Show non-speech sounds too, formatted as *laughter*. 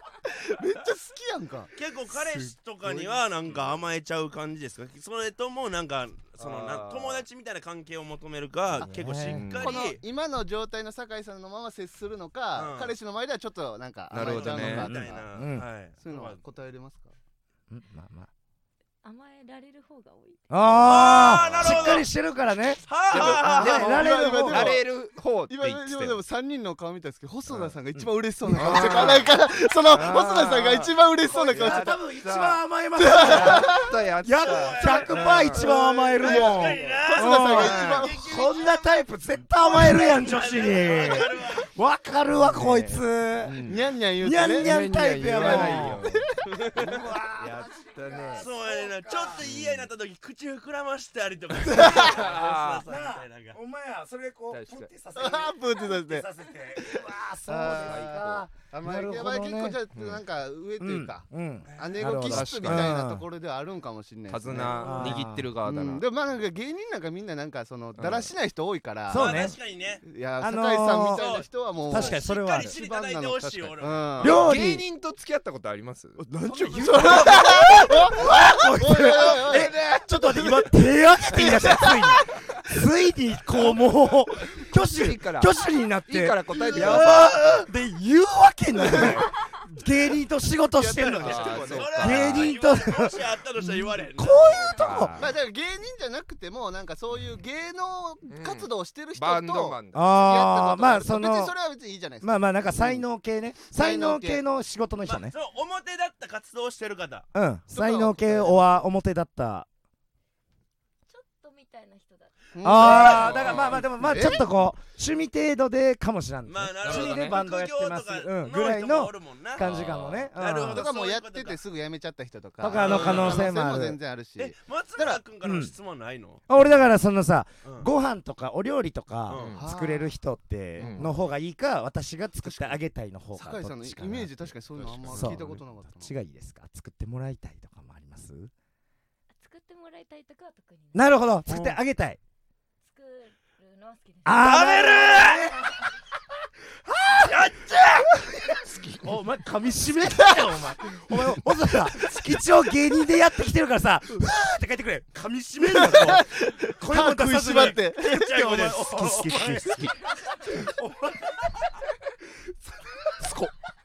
めっちゃ好きやんか結構彼氏とかにはなんか甘えちゃう感じですかそれともなんかそのなあー友達みたいな関係を求めるか結構しっかこのり今の状態の酒井さんのまま接するのか、うん彼氏の前ではちょっとなんかなるほちゃどうねのかみたいな、うんはいそういうのはま答えれますかうんまあまあ甘えられる方が多いあーなあるーほどしっかりしてるからねあはあではあもられる方今なれる方って今言っ今てたでもよ3人の顔見たんですけど細田さんが一番嬉しそうな顔してたなんかそのん細田さんが一番嬉しそうな顔してた多分一番甘えますからやっやた100パー一番甘えるもん細田さんが一番こんなタイプ絶対甘えるやん *laughs* 女子にわかるわこいつニャンニャン言うニャンてニねャンタイプや言わないもよんやったねそうやねんなちょっと嫌になった時口膨らましたりと *laughs* かそうそうそうみたいなのがお前やそれこ確かにてさせあープーってささせてせてうわーそうですか甘なえるほやどばねい結構じゃあなんか上というかうん姉御気質みたいなところではあるんかもしれない手ですね綱握ってる側だうなんでもまあなんか芸人なんかみんななんかそのだらしない人多いからそうねまあ確かにねいやあ酒の井ーさんみたいな人はもう確かにそれはあるしっかり知りいてほしい俺はうん料芸理人と付き合ったことあります何ちゅう言うおいおいおいおいえちょっと待って今手上げて言い出したついについにこうもう挙手いいから挙手になっていいから答えてやばで言うわけない芸人と仕事してんのにいやこあーそうそれは芸人ともしあったとしたら言われへんなういうとこかまあだから芸人じゃなくてもなんかそういう芸能活動をしてる人とバンドマンだああままああそその別にのそれは別にいいじゃないですかまあまあなんか才能系ね才能系才の仕事の人まあねその表だった活動をしてる方うん才能系は表だったちょっとみたいな人だったうんああーだからまあまあでもまあちょっとこう趣味程度でかもしらんねまあなるほ趣ど味でねバンドやってます副業とかうんぐらい人ものおるもんな感じかもねなるほうんとどかもうやっててすぐ辞めちゃった人とかとかの可能性もある可能全然あるしえ松村君からの質問ないの俺だからそのさうんご飯とかお料理とかうん作れる人ってうんの方がいいか私が作ってあげたいの方が酒井さんどのっイちかなメージ確かにそういうのあんま聞いたことなかったどっなちがいいですか作ってもらいたいとかもあります作ってもらいたいとかは特にないなるほど作ってあげたい作るのは好きですあ *laughs* 食べるお前噛み締めたよ *laughs* お前お前細田さん一応芸人でやってきてるからさ「ふー」って書いてくれ噛み締める *laughs* よこう声も出食いさずしにばってちゃい子です好き好き好き好きす